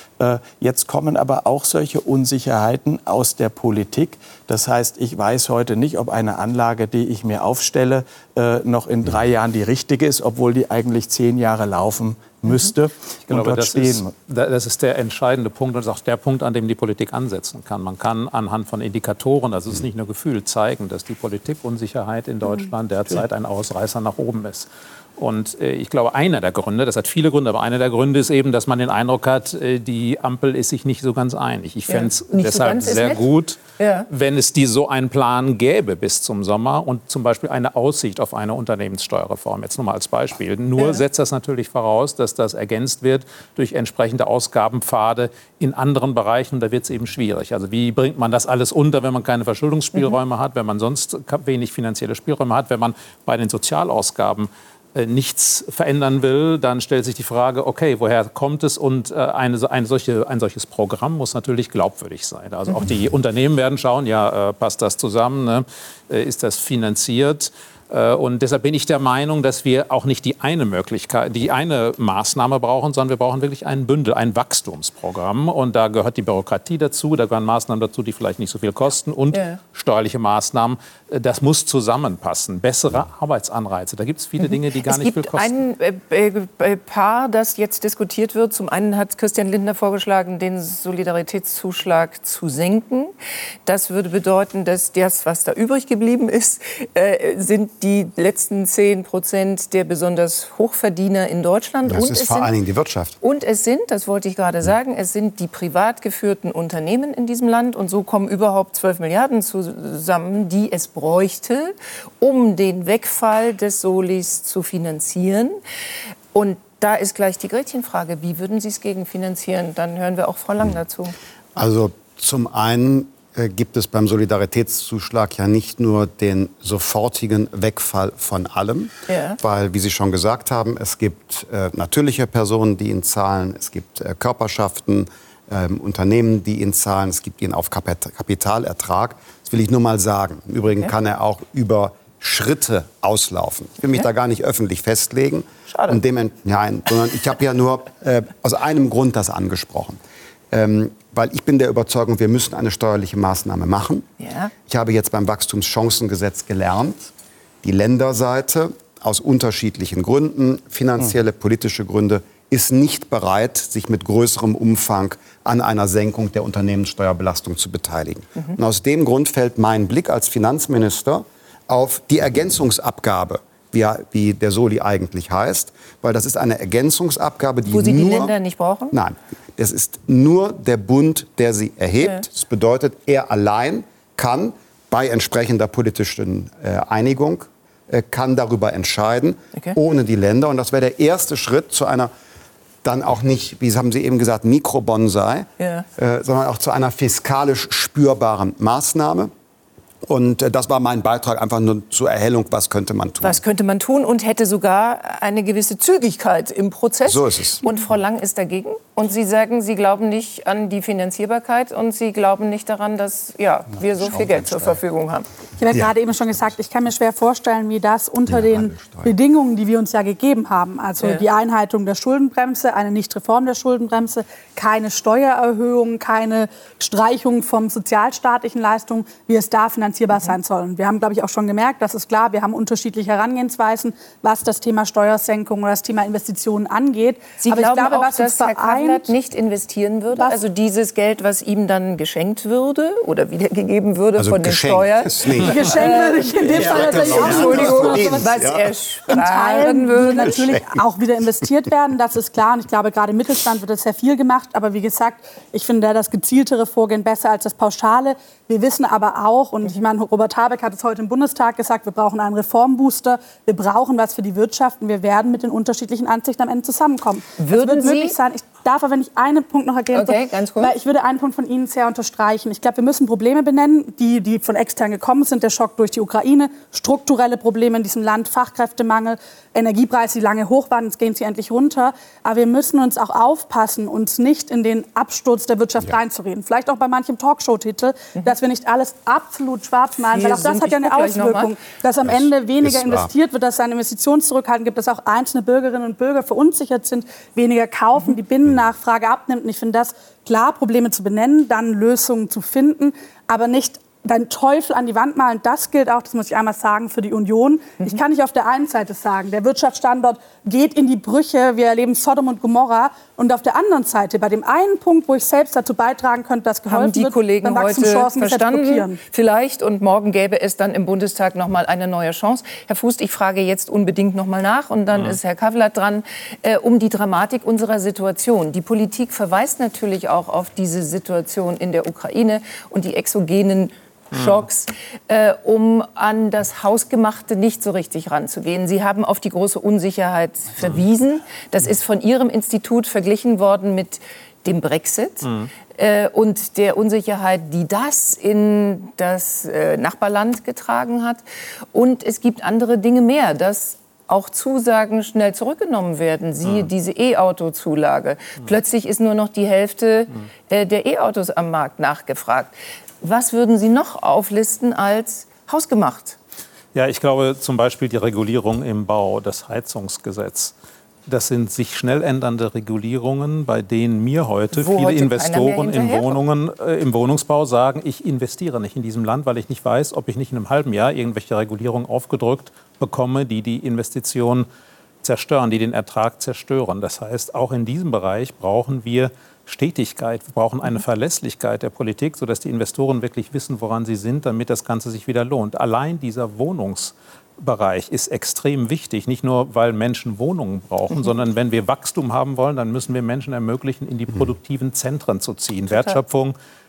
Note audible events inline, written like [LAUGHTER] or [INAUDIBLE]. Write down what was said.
Äh, jetzt kommen aber auch solche Unsicherheiten aus der Politik. Das heißt, ich weiß heute nicht, ob eine Anlage, die ich mir aufstelle, äh, noch in drei Jahren die richtige ist, obwohl die eigentlich zehn Jahre laufen müsste. Ich glaube, das ist, das ist der entscheidende Punkt und ist auch der Punkt, an dem die Politik ansetzen kann. Man kann anhand von Indikatoren, also es ist nicht nur Gefühl, zeigen, dass die Politikunsicherheit in Deutschland derzeit ein Ausreißer nach oben ist. Und äh, ich glaube, einer der Gründe, das hat viele Gründe, aber einer der Gründe ist eben, dass man den Eindruck hat, äh, die Ampel ist sich nicht so ganz einig. Ich fände es ja, deshalb so sehr gut, ja. wenn es die so einen Plan gäbe bis zum Sommer und zum Beispiel eine Aussicht auf eine Unternehmenssteuerreform. Jetzt nur mal als Beispiel. Nur ja. setzt das natürlich voraus, dass das ergänzt wird durch entsprechende Ausgabenpfade in anderen Bereichen. Und da wird es eben schwierig. Also wie bringt man das alles unter, wenn man keine Verschuldungsspielräume mhm. hat, wenn man sonst wenig finanzielle Spielräume hat, wenn man bei den Sozialausgaben nichts verändern will, dann stellt sich die Frage, okay, woher kommt es? Und äh, eine, eine solche, ein solches Programm muss natürlich glaubwürdig sein. Also auch die Unternehmen werden schauen, ja, äh, passt das zusammen, ne? ist das finanziert? Äh, und deshalb bin ich der Meinung, dass wir auch nicht die eine Möglichkeit, die eine Maßnahme brauchen, sondern wir brauchen wirklich ein Bündel, ein Wachstumsprogramm. Und da gehört die Bürokratie dazu, da gehören Maßnahmen dazu, die vielleicht nicht so viel kosten und ja. steuerliche Maßnahmen. Äh, das muss zusammenpassen. Bessere Arbeitsanreize. Da gibt es viele mhm. Dinge, die gar es nicht viel kosten. Es gibt ein äh, Paar, das jetzt diskutiert wird. Zum einen hat Christian Lindner vorgeschlagen, den Solidaritätszuschlag zu senken. Das würde bedeuten, dass das, was da übrig geblieben ist, sind die letzten 10 Prozent der besonders Hochverdiener in Deutschland. Das und ist vor allen Dingen die Wirtschaft. Und es sind, das wollte ich gerade sagen, es sind die privat geführten Unternehmen in diesem Land. Und so kommen überhaupt 12 Milliarden zusammen, die es bräuchte, um den Wegfall des Solis zu finanzieren. Und da ist gleich die Gretchenfrage, wie würden Sie es gegenfinanzieren? Dann hören wir auch Frau Lang dazu. Also zum einen gibt es beim Solidaritätszuschlag ja nicht nur den sofortigen Wegfall von allem, ja. weil, wie Sie schon gesagt haben, es gibt äh, natürliche Personen, die ihn zahlen, es gibt äh, Körperschaften, äh, Unternehmen, die ihn zahlen, es gibt ihn auf Kapitalertrag. Das will ich nur mal sagen. Im Übrigen ja. kann er auch über Schritte auslaufen. Ich will mich ja. da gar nicht öffentlich festlegen. Schade. Und dem, nein, sondern ich habe ja nur äh, aus einem Grund das angesprochen. Ähm, weil ich bin der Überzeugung, wir müssen eine steuerliche Maßnahme machen. Ja. Ich habe jetzt beim Wachstumschancengesetz gelernt, die Länderseite aus unterschiedlichen Gründen, finanzielle, politische Gründe, ist nicht bereit, sich mit größerem Umfang an einer Senkung der Unternehmenssteuerbelastung zu beteiligen. Mhm. Und aus dem Grund fällt mein Blick als Finanzminister auf die Ergänzungsabgabe wie, wie der Soli eigentlich heißt, weil das ist eine Ergänzungsabgabe, die Wo Sie nur, die Länder nicht brauchen? Nein, das ist nur der Bund, der sie erhebt. Ja. Das bedeutet, er allein kann bei entsprechender politischen äh, Einigung äh, kann darüber entscheiden, okay. ohne die Länder. Und das wäre der erste Schritt zu einer dann auch nicht, wie haben Sie eben gesagt, Mikrobonsai, ja. äh, sondern auch zu einer fiskalisch spürbaren Maßnahme. Und äh, das war mein Beitrag einfach nur zur Erhellung, was könnte man tun. Was könnte man tun und hätte sogar eine gewisse Zügigkeit im Prozess. So ist es. Und Frau Lang ist dagegen. Und Sie sagen, Sie glauben nicht an die Finanzierbarkeit und Sie glauben nicht daran, dass ja, wir so viel Geld zur Verfügung haben. Ich habe ja. gerade eben schon gesagt, ich kann mir schwer vorstellen, wie das unter den Bedingungen, die wir uns ja gegeben haben, also ja. die Einhaltung der Schuldenbremse, eine Nichtreform der Schuldenbremse, keine Steuererhöhung, keine Streichung von sozialstaatlichen Leistungen, wie es da finanziert finanzierbar sein sollen. Wir haben, glaube ich, auch schon gemerkt, das ist klar, wir haben unterschiedliche Herangehensweisen, was das Thema Steuersenkung oder das Thema Investitionen angeht. Sie Aber glauben ich glaube, auch, was dass Herr Kavlat nicht investieren würde? Was? Also dieses Geld, was ihm dann geschenkt würde oder wiedergegeben würde also von den Steuern? [LAUGHS] Geschenkt würde ich in dem Fall natürlich auch Entschuldigung, was er sparen würde. natürlich auch wieder investiert werden, das ist klar. Und ich glaube, gerade im Mittelstand wird das sehr viel gemacht. Aber wie gesagt, ich finde das gezieltere Vorgehen besser als das Pauschale. Wir wissen aber auch, und ich meine, Robert Habeck hat es heute im Bundestag gesagt, wir brauchen einen Reformbooster, wir brauchen was für die Wirtschaft und wir werden mit den unterschiedlichen Ansichten am Ende zusammenkommen. Würden wird Sie möglich sein. Ich darf aber, wenn ich einen Punkt noch ergänzen okay, ganz gut. weil ich würde einen Punkt von Ihnen sehr unterstreichen. Ich glaube, wir müssen Probleme benennen, die, die von extern gekommen sind, der Schock durch die Ukraine, strukturelle Probleme in diesem Land, Fachkräftemangel, Energiepreise, die lange hoch waren, jetzt gehen sie endlich runter. Aber wir müssen uns auch aufpassen, uns nicht in den Absturz der Wirtschaft ja. reinzureden. Vielleicht auch bei manchem Talkshow-Titel, mhm. dass wir nicht alles absolut schwarz malen, weil auch das hat ja eine Auswirkung, dass am Ende weniger investiert wird, dass es eine Investitionszurückhaltung gibt, dass auch einzelne Bürgerinnen und Bürger verunsichert sind, weniger kaufen, mhm. die Binnen Nachfrage abnimmt. Und ich finde das klar, Probleme zu benennen, dann Lösungen zu finden, aber nicht deinen Teufel an die Wand malen, das gilt auch, das muss ich einmal sagen, für die Union. Mhm. Ich kann nicht auf der einen Seite sagen, der Wirtschaftsstandort geht in die Brüche, wir erleben Sodom und Gomorra. Und auf der anderen Seite, bei dem einen Punkt, wo ich selbst dazu beitragen könnte, dass geholfen Haben die wird, Kollegen heute verstanden, vielleicht, und morgen gäbe es dann im Bundestag noch mal eine neue Chance. Herr Fuß, ich frage jetzt unbedingt noch mal nach, und dann mhm. ist Herr Kavlat dran, äh, um die Dramatik unserer Situation. Die Politik verweist natürlich auch auf diese Situation in der Ukraine und die exogenen Schocks, äh, um an das Hausgemachte nicht so richtig ranzugehen. Sie haben auf die große Unsicherheit verwiesen. Das ist von Ihrem Institut verglichen worden mit dem Brexit mhm. äh, und der Unsicherheit, die das in das äh, Nachbarland getragen hat. Und es gibt andere Dinge mehr, dass auch Zusagen schnell zurückgenommen werden. Siehe mhm. diese E-Auto-Zulage. Mhm. Plötzlich ist nur noch die Hälfte mhm. äh, der E-Autos am Markt nachgefragt. Was würden Sie noch auflisten als hausgemacht? Ja, ich glaube zum Beispiel die Regulierung im Bau, das Heizungsgesetz. Das sind sich schnell ändernde Regulierungen, bei denen mir heute Wo viele heute Investoren in Wohnungen, äh, im Wohnungsbau sagen, ich investiere nicht in diesem Land, weil ich nicht weiß, ob ich nicht in einem halben Jahr irgendwelche Regulierungen aufgedrückt bekomme, die die Investition zerstören, die den Ertrag zerstören. Das heißt, auch in diesem Bereich brauchen wir Stetigkeit, wir brauchen eine mhm. Verlässlichkeit der Politik, sodass die Investoren wirklich wissen, woran sie sind, damit das Ganze sich wieder lohnt. Allein dieser Wohnungsbereich ist extrem wichtig, nicht nur, weil Menschen Wohnungen brauchen, mhm. sondern wenn wir Wachstum haben wollen, dann müssen wir Menschen ermöglichen, in die mhm. produktiven Zentren zu ziehen. Total. Wertschöpfung